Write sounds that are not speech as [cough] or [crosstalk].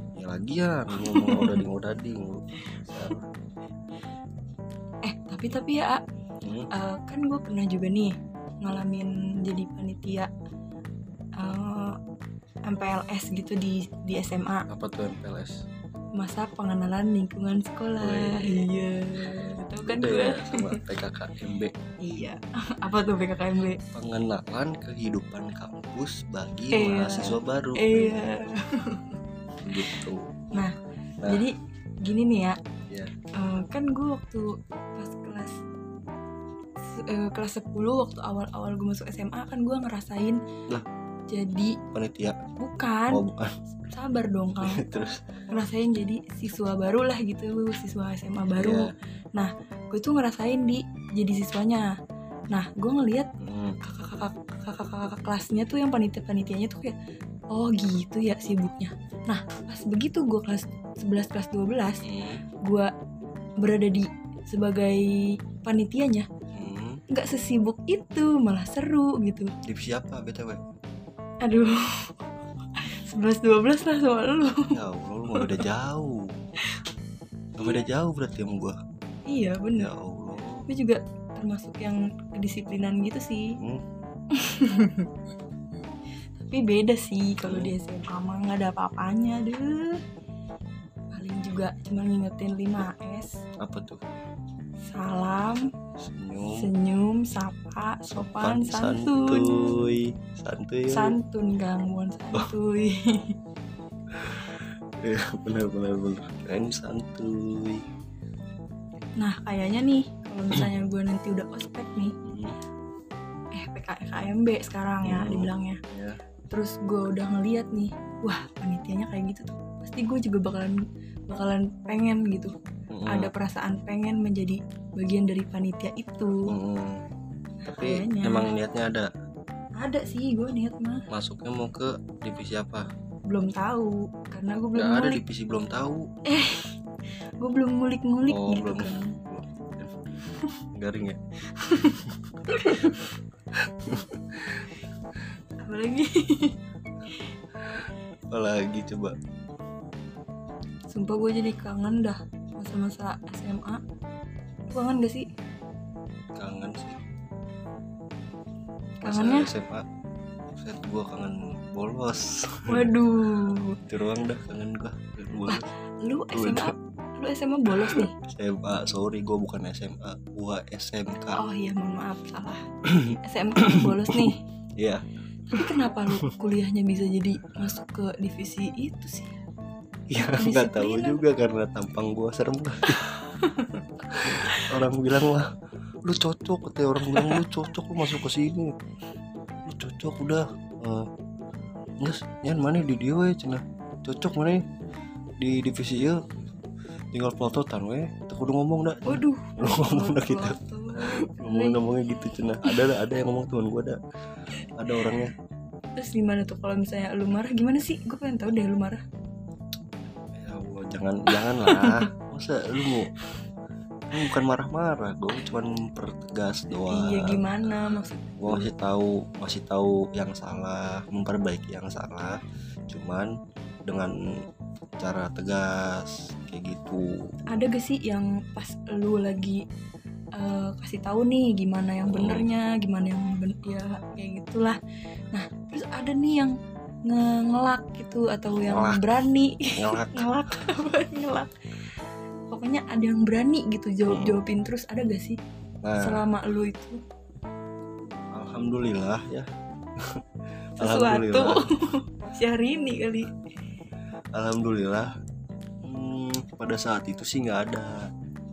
ya lagian ngomong udah [laughs] ding udah ding Eh tapi tapi ya A, hmm, eh, kan gue pernah juga nih ngalamin jadi panitia eh, MPLS gitu di di SMA apa tuh MPLS masa pengenalan lingkungan sekolah. Wih. Iya. Tahu kan Udah gue? ya, sama PKKMB Iya. [laughs] apa tuh PKKMB? pengenalan kehidupan kampus bagi Iya. mahasiswa baru Iya. gitu Nah, Nah, Jadi gini nih ya. Iya. Eh, kan gue waktu pas kelas se- eh, kelas 10 waktu awal-awal gue masuk SMA kan gue ngerasain Lah. jadi panitia bukan oh bukan sabar dong kang [laughs] terus ngerasain jadi siswa baru lah gitu siswa SMA baru Iya. gue tuh ngerasain di jadi siswanya nah gue ngeliat Hmm, kakak-kakak kakak-kakak kelasnya tuh yang panitia-panitianya tuh kayak oh gitu ya sibuknya nah pas begitu gue kelas 11 kelas 12 hmm, gue berada di sebagai panitianya hmm. nggak sesibuk itu malah seru gitu Divisi apa BTW? aduh [laughs] 11 12 lah sama lu Ya Allah, lu nggak beda jauh Gak beda jauh berarti sama gua iya Ya bener Allah gue juga termasuk yang kedisiplinan gitu sih Hmm. tapi beda sih kalau di SMA mah nggak ada apa-apanya deh paling juga cuma ngingetin 5S Apa tuh? salam Senyum senyum sapa sopan santun santuy Santuy santun gangguan santuy [laughs] Iya, [laughs] Bener bener bener Keren santuy Nah, kayaknya nih kalau misalnya gue nanti udah ospek nih, Hmm, eh PKKMB sekarang ya Hmm. dibilangnya. ya. Terus gue udah ngeliat nih, wah panitianya kayak gitu tuh. Pasti gue juga bakalan bakalan pengen gitu. Hmm, Ada perasaan pengen menjadi bagian dari panitia itu. hmm. Tapi Kayaknya. emang niatnya ada Ada sih gue niat mah, Masuknya mau ke divisi apa? belum tahu karena gue belum Gak ada ngulik, divisi belum tahu gue belum ngulik-ngulik Oh, gitu belum. kan. Garing ya? Apalagi Apalagi coba sumpah gue jadi kangen dah masa-masa SMA. Lu Kangen gak sih? Kangen sih Masa Kangennya? SMA Set gua kangen bolos Waduh. Itu doang dah kangen gua Kangen bolos lu SMA Udah. lu SMA bolos nih SMA sorry gua bukan SMA gua SMK oh iya mohon maaf [clears throat] salah SMA bolos nih Iya tapi kenapa lu kuliahnya bisa jadi masuk ke divisi itu sih Iya Kedisiplinan. [laughs] nggak tahu juga karena tampang gua serem [laughs] kali. Orang bilang wah lu cocok kata orang bilang lu cocok lu masuk ke sini lu cocok udah Eh, nges nyan mana di dia we cenah cocok mana ya?" di divisi ya tinggal pelototan we tak kudu ngomong dah waduh lu ngomong dah Oh, kita Waktu- ngomong ngomongnya gitu cenah ada dah, ada yang ngomong teman gua ada ada orangnya terus gimana tuh kalau misalnya lu marah gimana sih gue pengen tahu deh lu marah Ya Allah, jangan [laughs] janganlah. Masa lu mau [laughs] lu bukan marah-marah, gue cuma mempertegas doang. iya gimana maksud Gue masih tahu, masih tahu yang salah, memperbaiki yang salah. Cuman dengan cara tegas kayak gitu. ada gak sih yang pas lu lagi eh, kasih tahu nih gimana yang Hmm. benernya gimana yang ben ya kayak gitulah nah terus ada nih yang nge- ngelak gitu atau yang Ngelak. berani [laughs] Iya, Ngelak. ngelak apa ngelak pokoknya ada yang berani gitu jawab Hmm. jawabin terus ada gak sih Nah, selama lu itu alhamdulillah ya. sesuatu [laughs] si hari ini kali Alhamdulillah. Hmm, pada saat itu sih nggak ada